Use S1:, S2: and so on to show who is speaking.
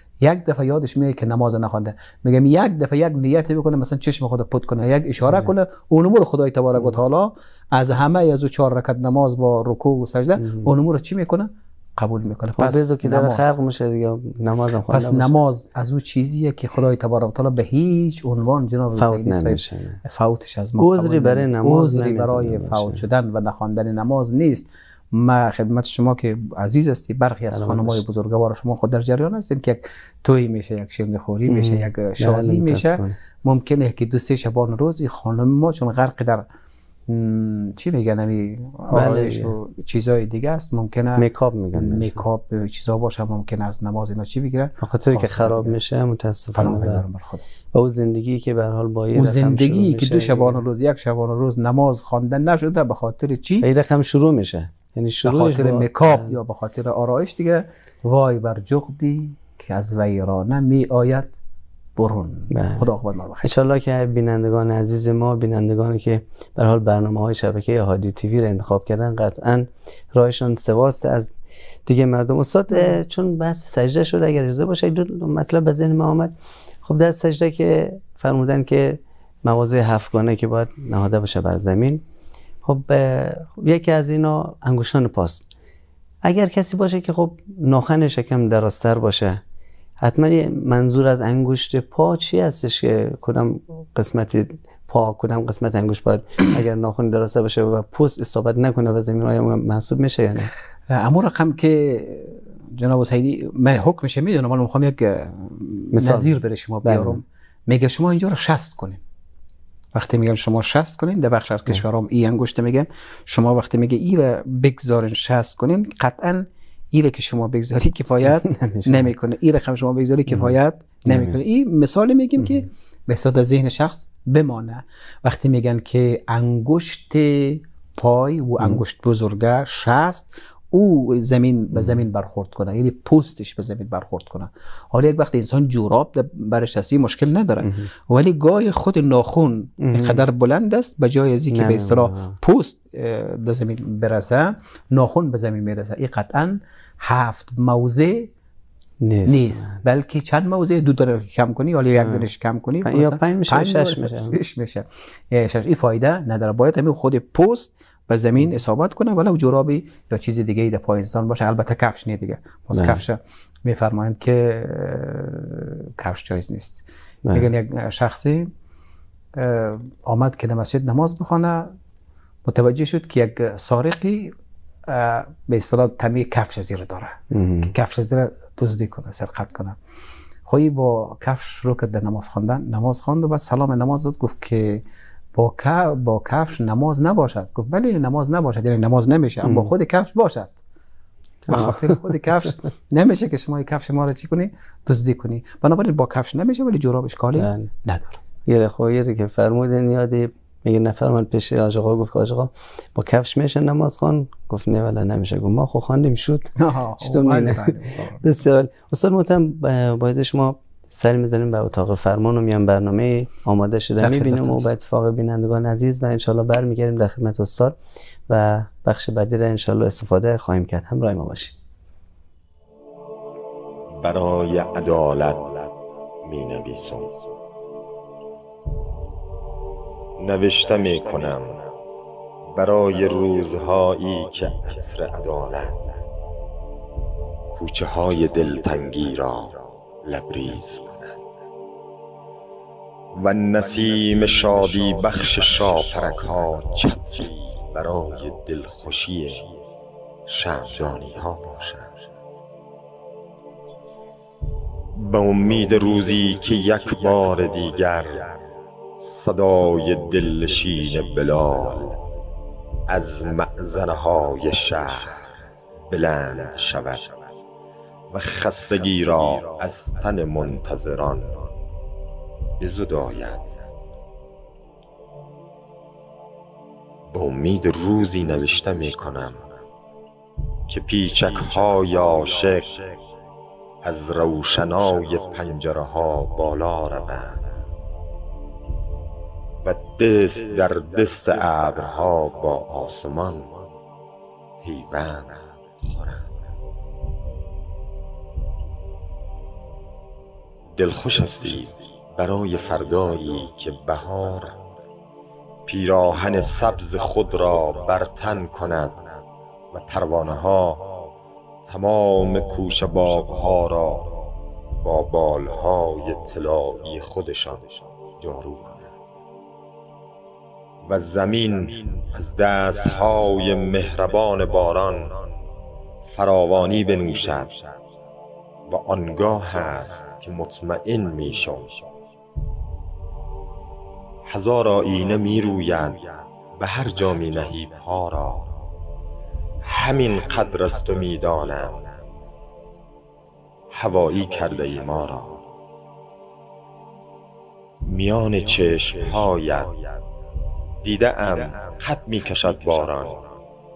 S1: یک دفعه یادش میاد که نماز نخوانده میگم یک دفعه یک نیت بکنه مثلا چشم خود پد کنه یک اشاره کنه اون امور خدای تبارک و تعالی از همه از او چهار رکعت نماز با رکوع و سجده اون امور چی می‌کنه؟ قبول می‌کنه.
S2: خب پس که در خلق میشه دیگه نماز هم
S1: پس نماز از او چیزیه که خدای تبارک و تعالی به هیچ عنوان جناب
S2: فوت نمیشه.
S1: فوتش از ما
S2: عذری برای نماز
S1: عذری برای فوت شدن و نخواندن نماز نیست. ما خدمت شما که عزیز هستی برخی از خانم های بزرگوار شما خود در جریان هستین که یک توی میشه یک شیرینی خوری میشه یک شادی میشه. ممکنه که دو سه شبان روز خانم ما چون غرق در چی میگن امی؟ آرایش بله. و چیزای دیگه است ممکنه
S2: میکاپ میگن
S1: میکاپ چیزا باشه ممکن از نماز اینا چی بگیره
S2: خاطر که خراب میشه متاسفانه بر و او زندگی که به حال با
S1: او زندگی که دو شبانه روز یک شبانه روز نماز خواندن نشده به خاطر چی؟
S2: این رقم شروع میشه.
S1: یعنی شروع به خاطر میکاپ یا به خاطر آرایش دیگه. وای بر جغدی که از ویرانه می آید برون بله. خدا عاقبت ما
S2: بخیر. که بینندگان عزیز ما بینندگانی که به حال برنامه های شبکه هادی تیوی رو انتخاب کردن قطعا راهشون سواست از دیگه مردم. استاد چون بحث سجده شد اگر اجازه باشه دو مطلب به ذهن ما آمد. خب در سجده که فرمودن که مواضع هفتگانه که باید نهاده باشه بر زمین خب یکی از اینا انگشتان پاست. اگر کسی باشه که خب ناخنش کم درازتر باشه حتما منظور از انگشت پا چی هستش که کدام قسمت پا کدام قسمت انگشت باید اگر ناخن درسته باشه و پوست اصابت نکنه و زمین آیا محسوب میشه یا نه؟
S1: امو رقم که جناب سیدی من حکمش می‌دونم ولی می‌خوام یک نظیر بره شما بله. بیارم. میگه شما اینجا رو شست کنیم وقتی میگن شما شست کنین در بخش از کشورام ای انگشت میگه شما وقتی میگه ای را بگذارین شست کنین قطعا ایره که شما بگذاری کفایت نمی‌کنه. این رقم شما بگذاری کفایت نمی‌کنه. این مثال میگیم که به صورت ذهن شخص بمانه. وقتی میگن که انگشت پای و انگشت بزرگه شست او زمین به زمین برخورد کنه یعنی پوستش به زمین برخورد کنه. حالا یک وقت انسان جوراب برش هستی مشکل نداره ولی گاه خود ناخون قدر بلند است به جای از اینکه به اصطلاح پوست به زمین برسه ناخون به زمین می‌رسه. این قطعا هفت موضع نیست, نیست. بلکه چند موضع دو داره کم کنی یا یک دونش کم کنی
S2: یا پنج میشه شش میشه.
S1: شش میشه. شش. این فایده نداره. باید همین خود پوست به زمین اصابت کنه ولو جورابی یا چیز دیگه ای در پای انسان باشه. البته کفش نه دیگه. باز کفش میفرمایند که کفش جایز نیست. میگن یک شخصی آمد که در مسجد نماز بخونه متوجه شد که یک سارقی به اصطلاح تمی کفش زیر داره. که کفش زیر دزدی کنه سرقت کنه خویی با کفش رو که در نماز خواندن نماز خواند و بعد سلام نماز داد گفت که با با کفش نماز نباشد. گفت بله نماز نباشد یعنی نماز نمیشه اما با خود کفش باشد. با خاطر خود کفش نمیشه که شما کفش ما رو چی کنی؟ دزدی کنی. بنابراین با کفش نمیشه ولی جوراب اشکالی بله. نداره.
S2: یه خویری که فرمودن یادی میگه نفر من پیش آقا گفت آقا با کفش میشه نماز خان گفت نه ولی نمیشه. گفت ما خو خواندیم شد. بله، بله. بسیار استاد محترم با شما سر می‌زنیم به اتاق فرمان و میان برنامه آماده شده. می‌بینیم و به اتفاق بینندگان عزیز و انشالله برمیگردیم در خدمت استاد و بخش بعدی را انشالله استفاده خواهیم کرد. همراه ما باشید.
S3: برای عدالت می نویسم نوشته می کنم برای روزهایی که عصر عدالت کوچه های دلتنگی را لبریز کند. و نسیم شادی بخش شاپرک ها چپی برای دلخوشی شهردانی ها باشد. به امید روزی که یک بار دیگر صدای دلشین بلال از معزنهای شهر بلند شود و خستگی را از تن منتظران بزداید به امید روزی نوشته می کنم که پیچک های عاشق از روشنای پنجره ها بالا روند. و دست در دست ابرها با آسمان پیوند خورند دلخوش هستید برای فردایی که بهار پیراهن سبز خود را برتن کند و پروانه ها تمام کوش باغ ها را با بالهای طلایی خودشان جارو کنند و زمین از دستهای مهربان باران فراوانی بنوشد و آنگاه است که مطمئن می شد هزار آینه می روید به هر جا می نهی پا را. همین قدر است و می دانم هوایی کرده ای ما را. میان چشم هایت دیده ام خط می کشد باران